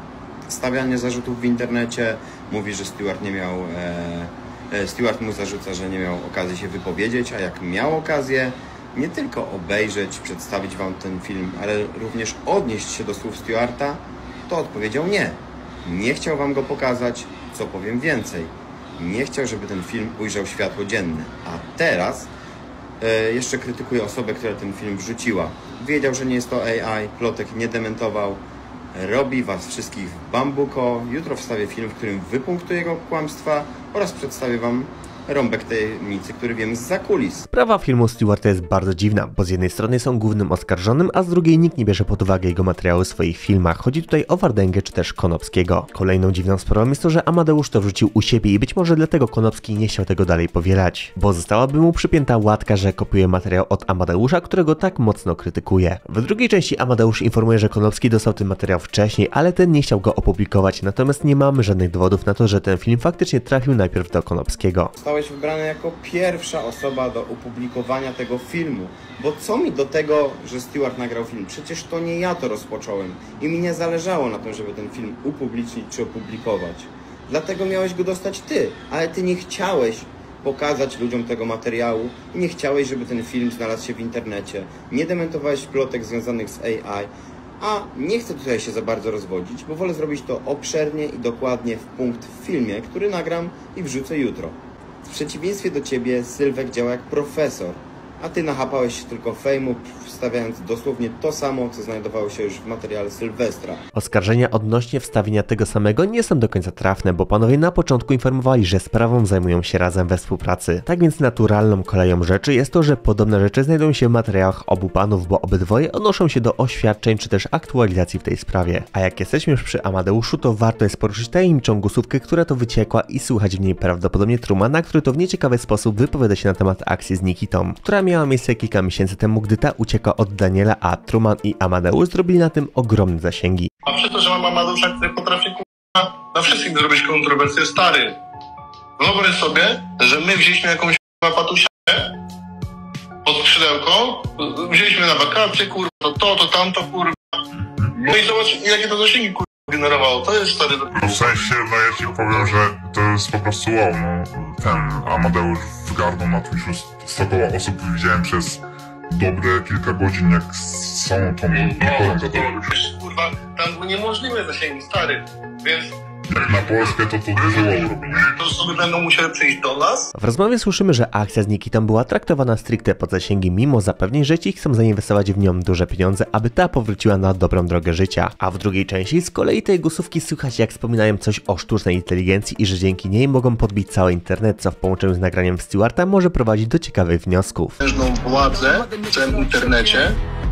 stawianie zarzutów w internecie. Mówi, że Stewart nie miał. E, e, Stewart mu zarzuca, że nie miał okazji się wypowiedzieć, a jak miał okazję nie tylko obejrzeć, przedstawić wam ten film, ale również odnieść się do słów Stewarta, to odpowiedział nie. Nie chciał wam go pokazać, co powiem więcej. Nie chciał, żeby ten film ujrzał światło dzienne. A teraz e, jeszcze krytykuje osobę, która ten film wrzuciła. Wiedział, że nie jest to AI, plotek nie dementował. Robi was wszystkich w bambuko. Jutro wstawię film, w którym wypunktuję jego kłamstwa oraz przedstawię wam rąbek tajemnicy, który wiem z zakulis. Sprawa filmu Stewarta jest bardzo dziwna, bo z jednej strony są głównym oskarżonym, a z drugiej nikt nie bierze pod uwagę jego materiały w swoich filmach. Chodzi tutaj o Wardęgę czy też Konopskiego. Kolejną dziwną sprawą jest to, że Amadeusz to wrzucił u siebie i być może dlatego Konopski nie chciał tego dalej powielać, bo zostałaby mu przypięta łatka, że kopiuje materiał od Amadeusza, którego tak mocno krytykuje. W drugiej części Amadeusz informuje, że Konopski dostał ten materiał wcześniej, ale ten nie chciał go opublikować, natomiast nie mamy żadnych dowodów na to, że ten film faktycznie trafił najpierw do Konopskiego. Zostałeś wybrany jako pierwsza osoba do opublikowania tego filmu. Bo co mi do tego, że Stewart nagrał film? Przecież to nie ja to rozpocząłem i mi nie zależało na tym, żeby ten film upublicznić czy opublikować. Dlatego miałeś go dostać ty, ale ty nie chciałeś pokazać ludziom tego materiału i nie chciałeś, żeby ten film znalazł się w internecie. Nie dementowałeś plotek związanych z AI, a nie chcę tutaj się za bardzo rozwodzić, bo wolę zrobić to obszernie i dokładnie w punkt w filmie, który nagram i wrzucę jutro. W przeciwieństwie do ciebie, Sylwek działa jak profesor, a ty nachapałeś się tylko fejmu, wstawiając dosłownie to samo, co znajdowało się już w materiale Sylwestra. Oskarżenia odnośnie wstawienia tego samego nie są do końca trafne, bo panowie na początku informowali, że sprawą zajmują się razem we współpracy. Tak więc naturalną koleją rzeczy jest to, że podobne rzeczy znajdują się w materiałach obu panów, bo obydwoje odnoszą się do oświadczeń czy też aktualizacji w tej sprawie. A jak jesteśmy już przy Amadeuszu, to warto jest poruszyć tajemniczą głosówkę, która to wyciekła i słuchać w niej prawdopodobnie Trumana, który to w nieciekawy sposób wypowiada się na temat akcji z Nikitą, która miała miejsce kilka miesięcy temu, gdy ta uciekła od Daniela, a Truman i Amadeusz zrobili na tym ogromne zasięgi. A przez to, że mam Amadeusza, który potrafi na wszystkim zrobić kontrowersję, stary. Wyobraź sobie, że my wzięliśmy jakąś kurwa patusiakę pod skrzydełko, wzięliśmy na wakacje, kurwa, to to, to tamto, kurwa. No i zobacz, jakie to zasięgi kurwa generowało. To jest. No w sensie, no ja ci powiem, że to jest po prostu wow, no. Ten Amadeusz wgarnął na Twitchu 100 koła osób widziałem przez dobre kilka godzin, jak samą tą Nikolą gadał. Kurwa, tam były niemożliwe zasięgi, stary. Więc na Polskę, to to dużo sobie będą musiały przyjść do nas, W rozmowie słyszymy, że akcja z Nikitą była traktowana stricte pod zasięgi, mimo zapewnień, że ci chcą zainwestować w nią duże pieniądze, aby ta powróciła na dobrą drogę życia. A w drugiej części z kolei tej głosówki słychać jak wspominają coś o sztucznej inteligencji i że dzięki niej mogą podbić cały internet, co w połączeniu z nagraniem Stewarta może prowadzić do ciekawych wniosków. władzę w całym internecie,